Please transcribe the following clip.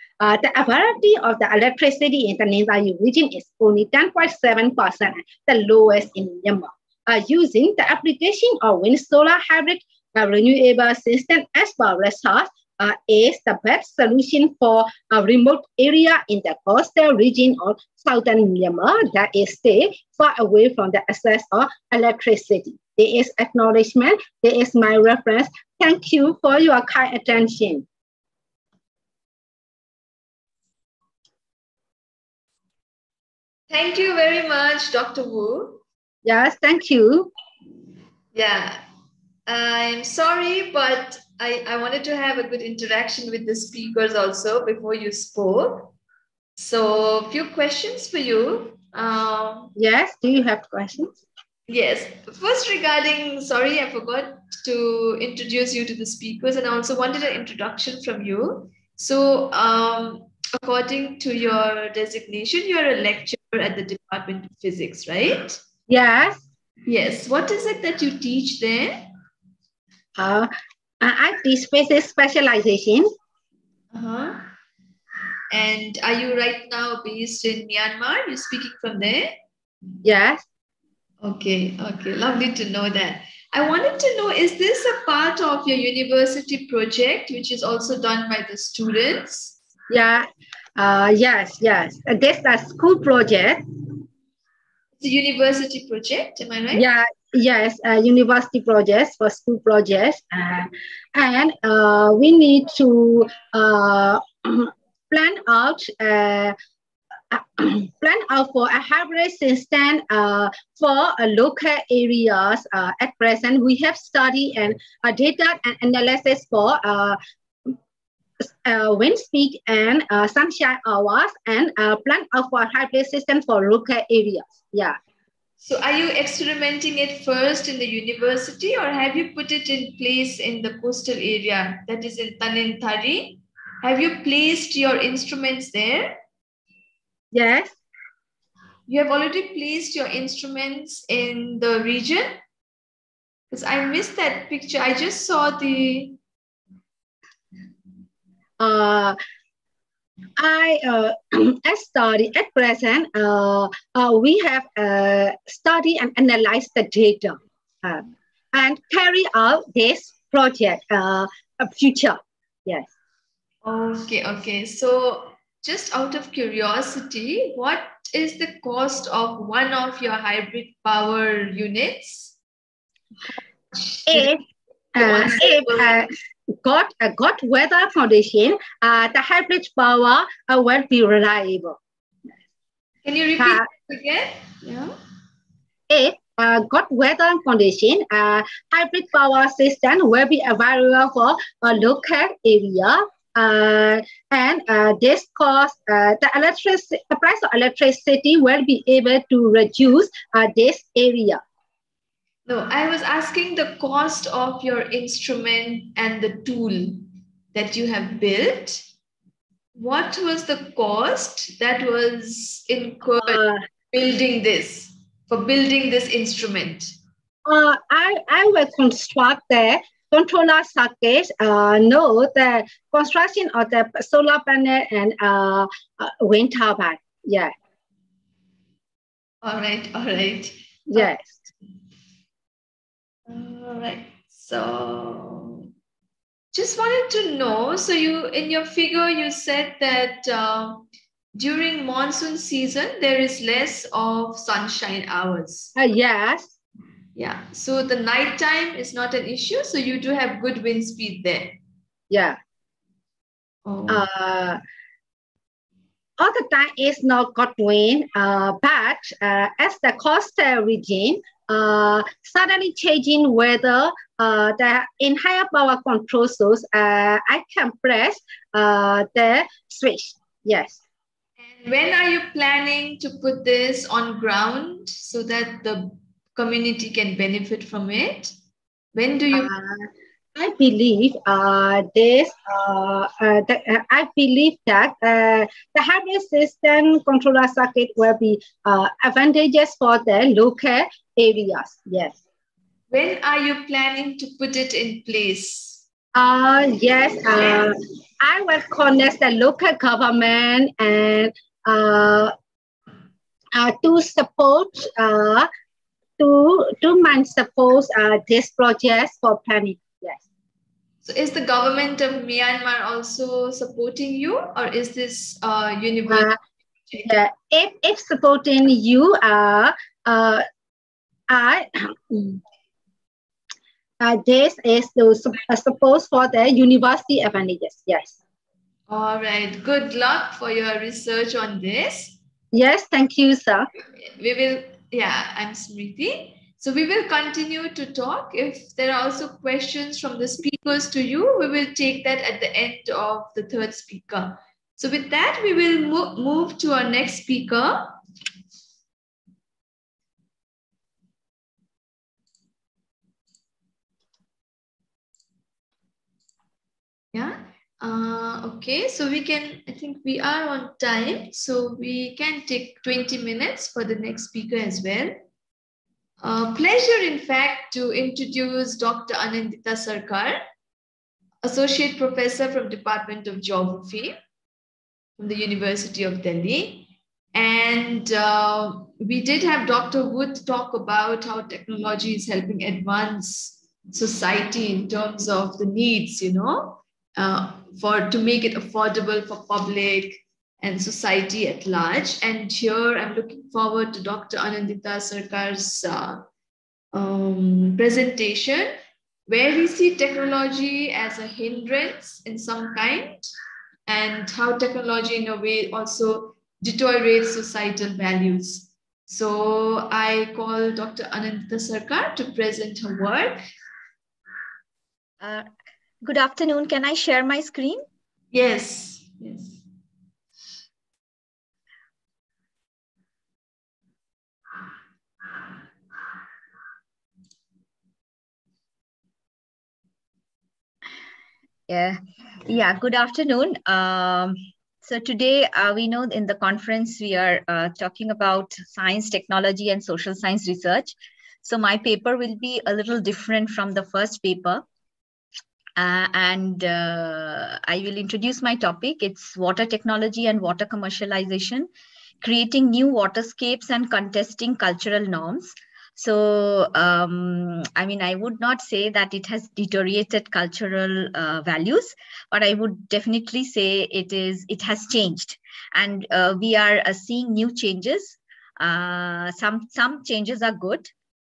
Uh, the availability of the electricity in the Tanintharyi region is only 10.7%, the lowest in Myanmar. Uh, using the application of wind solar hybrid uh, renewable system as well as uh, is the best solution for a remote area in the coastal region of southern Myanmar that is stay far away from the access of electricity. There is acknowledgement. There is my reference. Thank you for your kind attention. Thank you very much, Dr. Wu. Yes, thank you. Yeah, I'm sorry, but I, I wanted to have a good interaction with the speakers also before you spoke. So, a few questions for you. Um, yes, do you have questions? Yes. First, regarding, sorry, I forgot to introduce you to the speakers, and I also wanted an introduction from you. So, um, according to your designation, you're a lecturer at the Department of Physics, right? Yes. Yes. What is it that you teach there? Uh, I teach physics specialization. Uh-huh. And are you right now based in Myanmar? You're speaking from there? Yes. Okay, okay. Lovely to know that. I wanted to know is this a part of your university project, which is also done by the students? Yeah. Uh, yes, yes. Uh, this is a school project. It's a university project, am I right? Yeah, yes, uh, university projects for school projects. Uh, and uh, we need to uh, plan out plan out for a hybrid system for local areas. At present, we have study and data and analysis for uh, wind speed and sunshine hours and plan out for hybrid system for local areas. Yeah. So are you experimenting it first in the university or have you put it in place in the coastal area that is in Tanintharyi? Have you placed your instruments there? Yes. You have already placed your instruments in the region? Because I missed that picture. I just saw the uh, I uh, study at present uh, uh, we have uh, study and analyze the data uh, and carry out this project uh, a future. Yes. Okay okay. So just out of curiosity what is the cost of one of your hybrid power units? Uh, if uh, got a good weather condition, uh, the hybrid power uh, will be reliable. Can you repeat again? Yeah. If uh, good weather condition, uh, hybrid power system will be available for a local area. Uh, and uh, this cost, uh, the electric, the price of electricity will be able to reduce uh, this area. No, I was asking the cost of your instrument and the tool that you have built. What was the cost that was incurred Uh, building this, for building this instrument? Uh, I, I will construct the controller circuit, uh, know the construction of the solar panel and uh, uh, wind turbine. Yeah, All right, all right, yes. All right. So, just wanted to know. So, you in your figure, you said that um, during monsoon season there is less of sunshine hours. Uh, yes, Yeah. So the nighttime is not an issue. So you do have good wind speed there. yeah. Oh. Uh, all the time is not good wind, uh, but uh, as the coastal region, uh, suddenly changing weather, uh, the, in higher power control source, uh, I can press uh, the switch. Yes. And when are you planning to put this on ground so that the community can benefit from it? When do you? Uh, I believe uh, this. Uh, uh, the, uh, I believe that uh, the hybrid system controller circuit will be uh, advantageous for the local areas. Yes. When are you planning to put it in place? Uh, yes. Uh, I will connect the local government and uh, uh, to support uh, to to man support uh, this project for planning. So is the government of Myanmar also supporting you or is this uh, universal? Uh, yeah, if, if supporting you, uh, uh, I, uh, this is the uh, suppose for the university advantages. Yes. All right. Good luck for your research on this. Yes, thank you, sir. We will, yeah, I'm Smriti. So we will continue to talk. If there are also questions from the speakers to you, we will take that at the end of the third speaker. So with that, we will mo move to our next speaker. Yeah. Uh, okay, so we can, I think we are on time. So we can take 20 minutes for the next speaker as well. Uh, pleasure, in fact, to introduce Dr. Anindita Sarkar, Associate Professor from Department of Geography from the University of Delhi. And uh, we did have Dr. Wood talk about how technology is helping advance society in terms of the needs, you know, uh, for to make it affordable for public and society at large. And here I'm looking forward to Dr. Anindita Sarkar's uh, um, presentation, where we see technology as a hindrance in some kind, and how technology in a way also deteriorates societal values. So I call Dr. Anindita Sarkar to present her work. Uh, good afternoon. Can I share my screen? Yes, yes. Yeah, yeah. Good afternoon. Um, so today uh, we know in the conference we are uh, talking about science, technology, and social science research. So my paper will be a little different from the first paper. Uh, and uh, I will introduce my topic. It's water technology and water commercialization, creating new waterscapes and contesting cultural norms. So, um, I mean, I would not say that it has deteriorated cultural uh, values, but I would definitely say it is. It has changed, and uh, we are uh, seeing new changes. Uh, some some changes are good.